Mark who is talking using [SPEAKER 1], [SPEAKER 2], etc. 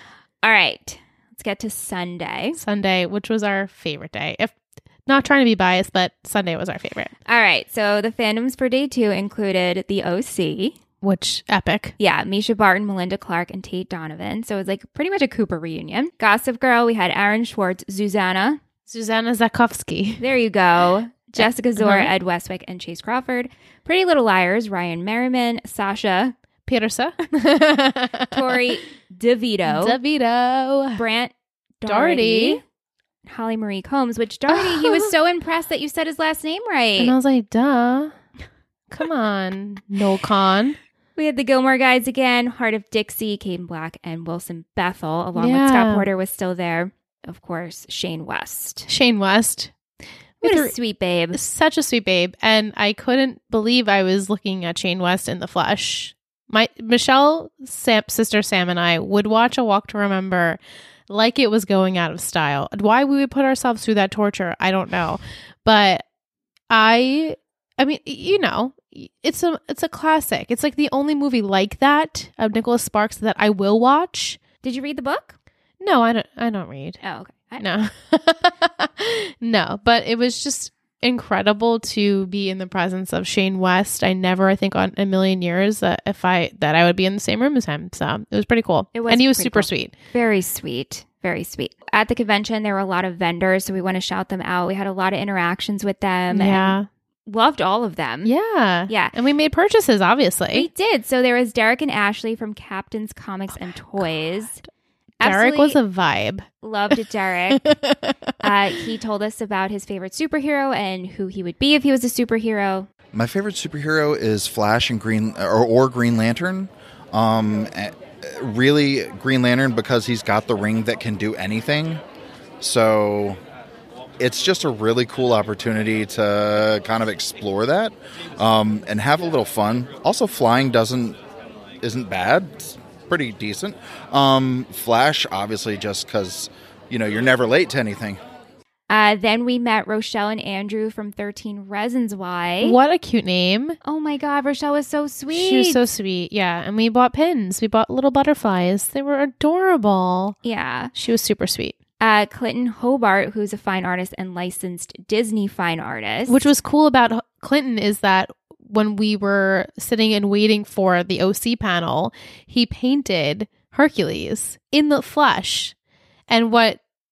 [SPEAKER 1] All right, let's get to Sunday.
[SPEAKER 2] Sunday, which was our favorite day. If not trying to be biased, but Sunday was our favorite.
[SPEAKER 1] All right, so the fandoms for day two included the OC.
[SPEAKER 2] Which epic.
[SPEAKER 1] Yeah, Misha Barton, Melinda Clark, and Tate Donovan. So it was like pretty much a Cooper reunion. Gossip Girl, we had Aaron Schwartz, Susanna.
[SPEAKER 2] Susanna Zakowski.
[SPEAKER 1] There you go. Jessica Zora,
[SPEAKER 2] Uh-huh.
[SPEAKER 1] Ed Westwick, and Chase Crawford. Pretty Little Liars, Ryan Merriman, Sasha,
[SPEAKER 2] Petersa.
[SPEAKER 1] Tori DeVito,
[SPEAKER 2] DeVito.
[SPEAKER 1] Brant
[SPEAKER 2] Doherty.
[SPEAKER 1] Doherty, Holly Marie Combs, which Doherty, he was so impressed that you said his last name
[SPEAKER 2] And I
[SPEAKER 1] right.
[SPEAKER 2] was like, duh. Come on, no con.
[SPEAKER 1] We had the Gilmore guys again, Heart of Dixie, Caden Black, and Wilson Bethel, along
[SPEAKER 2] Yeah.
[SPEAKER 1] with Scott Porter was still there. Of course, Shane West.
[SPEAKER 2] Shane West.
[SPEAKER 1] What
[SPEAKER 2] With
[SPEAKER 1] a sweet babe.
[SPEAKER 2] Such a sweet babe. And I couldn't believe I was looking at Shane West in the flesh. My Michelle, Sam, sister Sam, and I would watch A Walk to Remember like it was going out of style. Why we would put ourselves through that torture, I don't know. But I, I mean, you know, it's a it's a classic. It's like the only movie like that of Nicholas Sparks that I will watch.
[SPEAKER 1] Did you read the book?
[SPEAKER 2] No, I don't. I don't read.
[SPEAKER 1] Oh, okay. I-
[SPEAKER 2] No. no, but it was just incredible to be in the presence of Shane West. I never, I think, on a million years that if I that I would be in the same room as him. So it was pretty cool.
[SPEAKER 1] It was
[SPEAKER 2] and he was
[SPEAKER 1] pretty
[SPEAKER 2] super
[SPEAKER 1] cool.
[SPEAKER 2] sweet.
[SPEAKER 1] Very sweet. Very sweet. At the convention, there were a lot of vendors, so we want to shout them out. We had a lot of interactions with them.
[SPEAKER 2] yeah,
[SPEAKER 1] And loved all of them.
[SPEAKER 2] yeah,
[SPEAKER 1] Yeah.
[SPEAKER 2] And we made purchases,
[SPEAKER 1] We
[SPEAKER 2] obviously.
[SPEAKER 1] did. So there was Derek and Ashley from Captain's Comics and Toys.
[SPEAKER 2] Oh Derek was
[SPEAKER 1] Absolutely
[SPEAKER 2] a vibe.
[SPEAKER 1] loved Derek. uh, he told us about his favorite superhero and who he would be if he was a superhero.
[SPEAKER 3] My favorite superhero is Flash and Green or, or Green Lantern. Um, eh, really, Green Lantern because he's got the ring that can do anything. So it's just a really cool opportunity to kind of explore that um, and have a little fun. Also, flying doesn't isn't bad. It's pretty decent. Um, Flash, obviously, just because you know you're never late to anything.
[SPEAKER 1] Uh, then we met Rochelle and Andrew from 13 Resins Why.
[SPEAKER 2] what a cute name.
[SPEAKER 1] Oh my God, Rochelle was so sweet.
[SPEAKER 2] She was so sweet. Yeah, and we bought pins. We bought little butterflies. They were adorable.
[SPEAKER 1] yeah.
[SPEAKER 2] She was super sweet.
[SPEAKER 1] uh, Clinton Hobart, who's a fine artist and licensed Disney fine artist.
[SPEAKER 2] Which was cool about H- Clinton is that when we were sitting and waiting for the OC panel, he painted Hercules in the flesh. And what